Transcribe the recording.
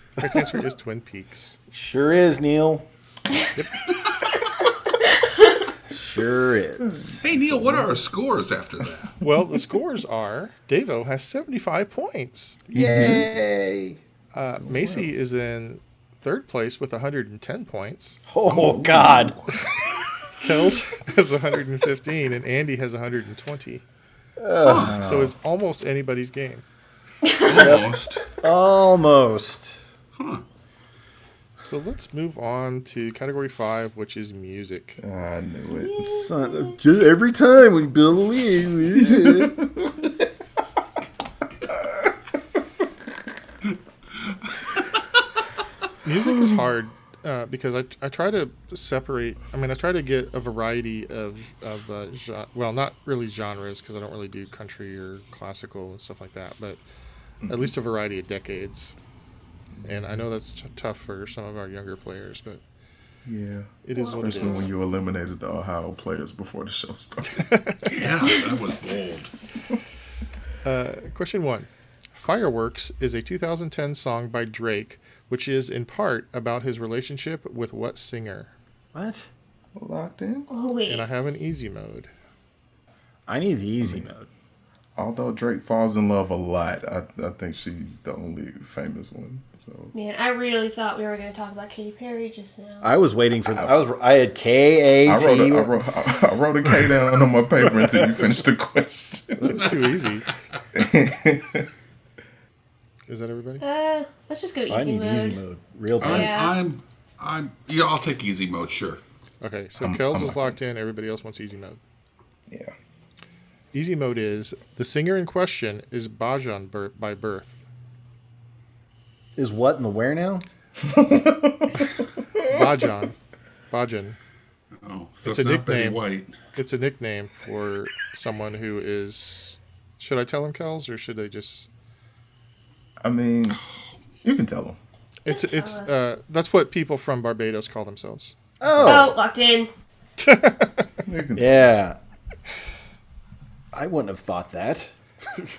Correct answer is Twin Peaks. Sure is, Neil. sure is. Hey Neil, what are our scores after that? Well, the scores are Davo has 75 points. Yay. Uh, Macy is in third place with 110 points. Oh, God. Kels has 115, and Andy has 120. So it's almost anybody's game. Almost. Almost. So let's move on to category five, which is music. I knew it. Son- Just every time we build a lead. music is hard uh, because I, I try to separate i mean i try to get a variety of, of uh, gen- well not really genres because i don't really do country or classical and stuff like that but at least a variety of decades and i know that's t- tough for some of our younger players but Yeah, it is what it especially when is you eliminated the Ohio players before the show started. Yeah, that was question one fireworks is a 2010 song by drake which is in part about his relationship with what singer what? locked in. Oh and i wait. have an easy mode I need the easy mode. Although Drake falls in love a lot, I, I think she's the only famous one. So Man, I really thought we were gonna talk about Katy Perry just now. I was waiting for. I was. I had K I A wrote T. a, I wrote, I wrote a K down on my paper until you finished the question. It's too easy. Is that everybody? Uh, let's just go easy I need mode. easy mode. Real old. I'm bad. Yeah. I'm I'm yeah, I'll take easy mode, sure. Okay, so I'm- Kells I'm is locked in. Everybody else wants easy mode. Yeah. Easy mode is the singer in question is Bajan bir- by birth. Is what in the where now? Bajan. Bajan. Oh, so It's it's, a not Betty nickname. White. It's a nickname for someone who is. Should I tell them Kells or should they just? I mean, you can tell them. It's Just it's tell us. uh, that's what people from Barbados call themselves. Oh, locked in. You can Yeah. I wouldn't have thought that.